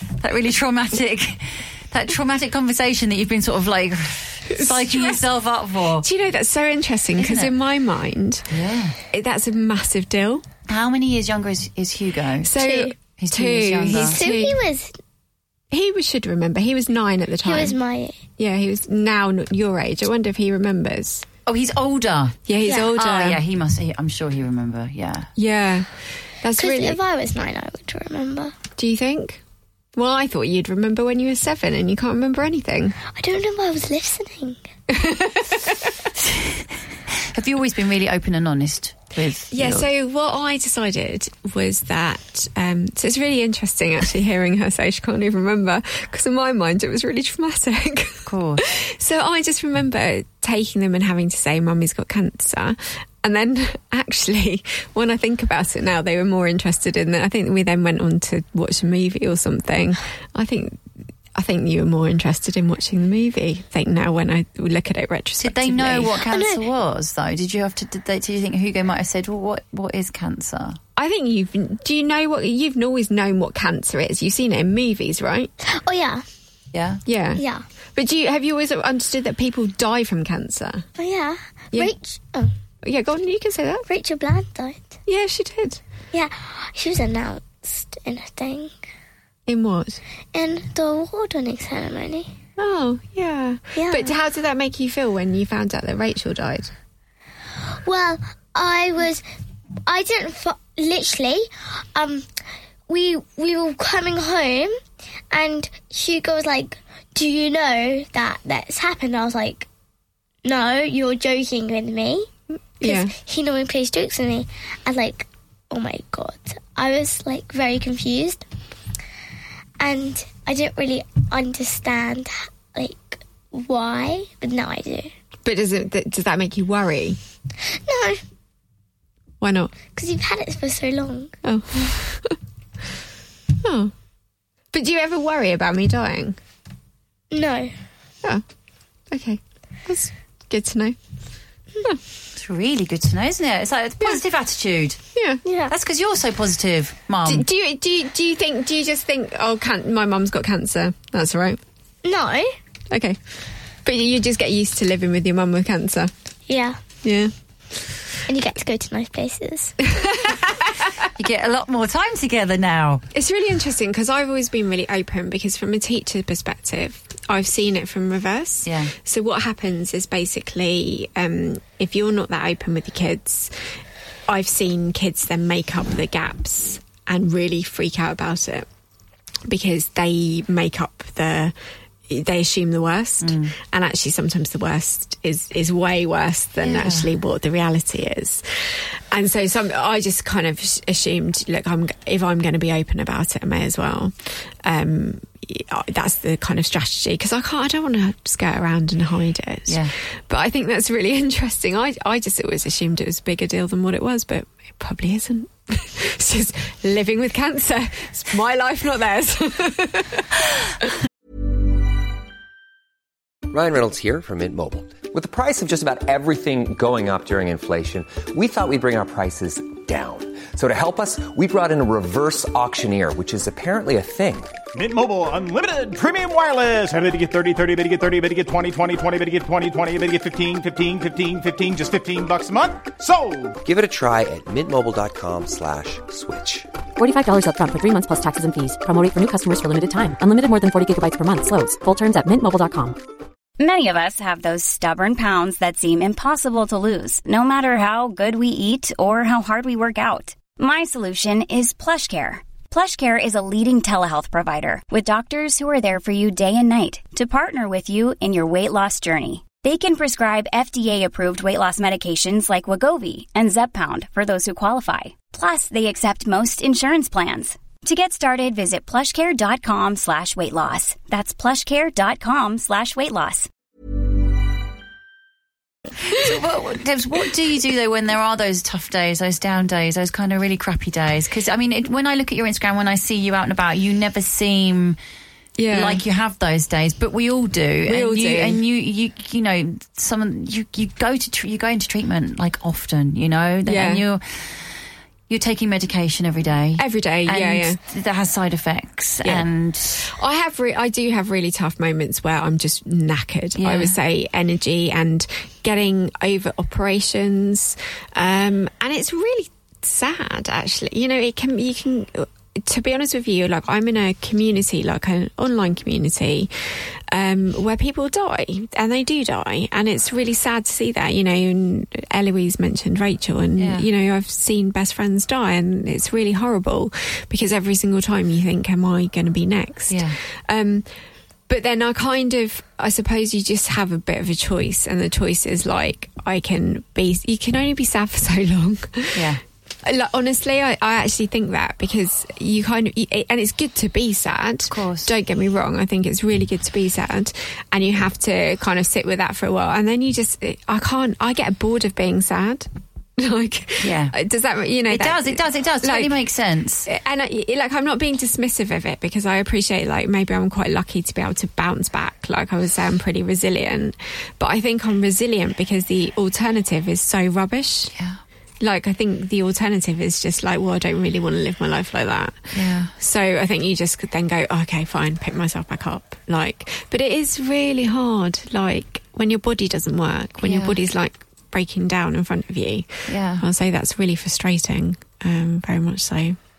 That really traumatic, that traumatic conversation that you've been sort of like psyching yourself up for. do you know that's so interesting? Because Isn't it? in my mind, Yeah. it- that's a massive deal. How many years younger is, is Hugo? So Two. He's two years younger. he's So two. he was He was- should remember. He was nine at the he time. was my yeah, he was now n- your age. I wonder if he remembers. oh, he's older. Yeah, he's Yeah. older. Oh, yeah, he must. He, I'm sure he remember. Yeah. Yeah. That's because really. if I was nine, I would remember. do you think? Well, I thought you'd remember when you were seven and you can't remember anything. I don't know why I was listening. Have you always been really open and honest with? Yeah, your- so what I decided was that. Um, so it's really interesting actually hearing her say she can't even remember because in my mind it was really traumatic. of course. so I just remember taking them and having to say, Mummy's got cancer. And then actually, when I think about it now, they were more interested in that. I think we then went on to watch a movie or something. I think. I think you were more interested in watching the movie. I think now when I look at it Did retrospectively. they know what I know. cancer was though? Did you have to? Did they? Did you think Hugo might have said, "Well, what what is cancer?" I think you've. Do you know what? You've always known what cancer is. You've seen it in movies, right? Oh yeah, Yeah. Yeah. yeah, But do you have you always understood that people die from cancer? oh yeah. Yeah. Rach, oh, Yeah, go on. You can say that. Rachel Bland died. Yeah, she did. Yeah, she was announced in a thing In what? in the award winning ceremony. Oh, yeah. Yeah. But how did that make you feel when you found out that Rachel died? Well, I was, I didn't fo- literally. Um, we we were coming home, and Hugo was like, "Do you know that that's happened?" I was like, "No, you're joking with me." Yeah. He normally plays jokes with me, and like, oh my god, I was like very confused, and I didn't really understand like why, but now I do. But does it th- does that make you worry? No, Why not? because you've had it for so long. Oh. oh. But do you ever worry about me dying? No. Yeah. Okay. That's good to know. It's really good to know, isn't it? It's like it's positive attitude. Yeah. Yeah. That's because you're so positive, Mum. Do, do you do you, do you think do you just think oh can- my mum's got cancer that's all right No. okay but you- you just get used to living with your mum with cancer Yeah. yeah And you get to go to nice places. you get a lot more time together now. It's really interesting because I've always been really open because from a teacher perspective, I've seen it from reverse. Yeah. So what happens is basically, um, if you're not that open with your kids, I've seen kids then make up the gaps and really freak out about it because they make up the they assume the worst and actually sometimes the worst is is way worse than actually what the reality is and so some i just kind of s- assumed look i'm g- if i'm going to be open about it i may as well um y- I- that's the kind of strategy because i can't i don't want to skirt around and hide it Yeah. but i think that's really interesting i i just always assumed it was a bigger deal than what it was but it probably isn't it's just living with cancer it's my life not theirs Ryan Reynolds here from Mint Mobile. With the price of just about everything going up during inflation, we thought we'd bring our prices down. So to help us, we brought in a reverse auctioneer, which is apparently a thing. Mint Mobile unlimited premium wireless. Ready to get 30, 30, bet you get 30, bet you get 20, 20, 20, bet you get 20, 20, bet you get 15, 15, 15, 15 just 15 bucks a month. So, Give it a try at mintmobile.com slash switch. $45 upfront for three months plus taxes and fees. Promo rate for new customers for limited time. Unlimited more than 40 gigabytes per month. Slows. Full terms at mintmobile.com. Many of us have those stubborn pounds that seem impossible to lose, no matter how good we eat or how hard we work out. My solution is PlushCare. PlushCare is a leading telehealth provider with doctors who are there for you day and night to partner with you in your weight loss journey. They can prescribe FDA-approved weight loss medications like Wagovi and Zepbound for those who qualify. Plus, they accept most insurance plans. To get started, visit plushcare.com slash weight loss. That's plushcare.com slash weight loss. So what, what- Debs, what do you do though when there are those tough days, those down days, those kind of really crappy days? Because I mean, it, when I look at your Instagram, when I see you out and about, you never seem Yeah. like you have those days, but we all do. We and all you, do. And you, you, you know, someone you you go to tr- you go into treatment like often, you know, Then- Yeah. and you're you're taking medication every day, Every day, yeah, yeah. and that has side effects, Yeah. and I have, re- I do have really tough moments where I'm just knackered. Yeah. I would say energy and getting over operations, um, and it's really sad. Actually, you know, it can you can. To be honest with you, like I'm in a community, like an online community, um, where people die and they do die, and it's really sad to see that. You know, and Eloise mentioned Rachel, and Yeah. you know I've seen best friends die, and it's really horrible because every single time you think, "Am I going to be next?" Yeah. Um, but then I kind of, I suppose you just have a bit of a choice, and the choice is like, I can be, you can only be sad for so long. yeah. Like, honestly, I, I actually think that because you kind of, you- and it's good to be sad. Of course. Don't get me wrong. I think it's really good to be sad. And you have to kind of sit with that for a while. And then you just, I can't, I get bored of being sad. Like, Yeah. Does that, you know, It that- does, it does, it does. totally makes sense. Eh, and I, like I'm not being dismissive of it because I appreciate like maybe I'm quite lucky to be able to bounce back. Like I was saying, I'm pretty resilient, but I think I'm resilient because the alternative is so rubbish. Yeah. Like I think the alternative is just like, well, I don't really want to live my life like that. Yeah. So I think you just could then go, "Oh, okay, fine, pick myself back up. Like, but it is really hard. Like when your body doesn't work, when Yeah. your body's like breaking down in front of you. Yeah. I'll say that's really frustrating. Um, very much so.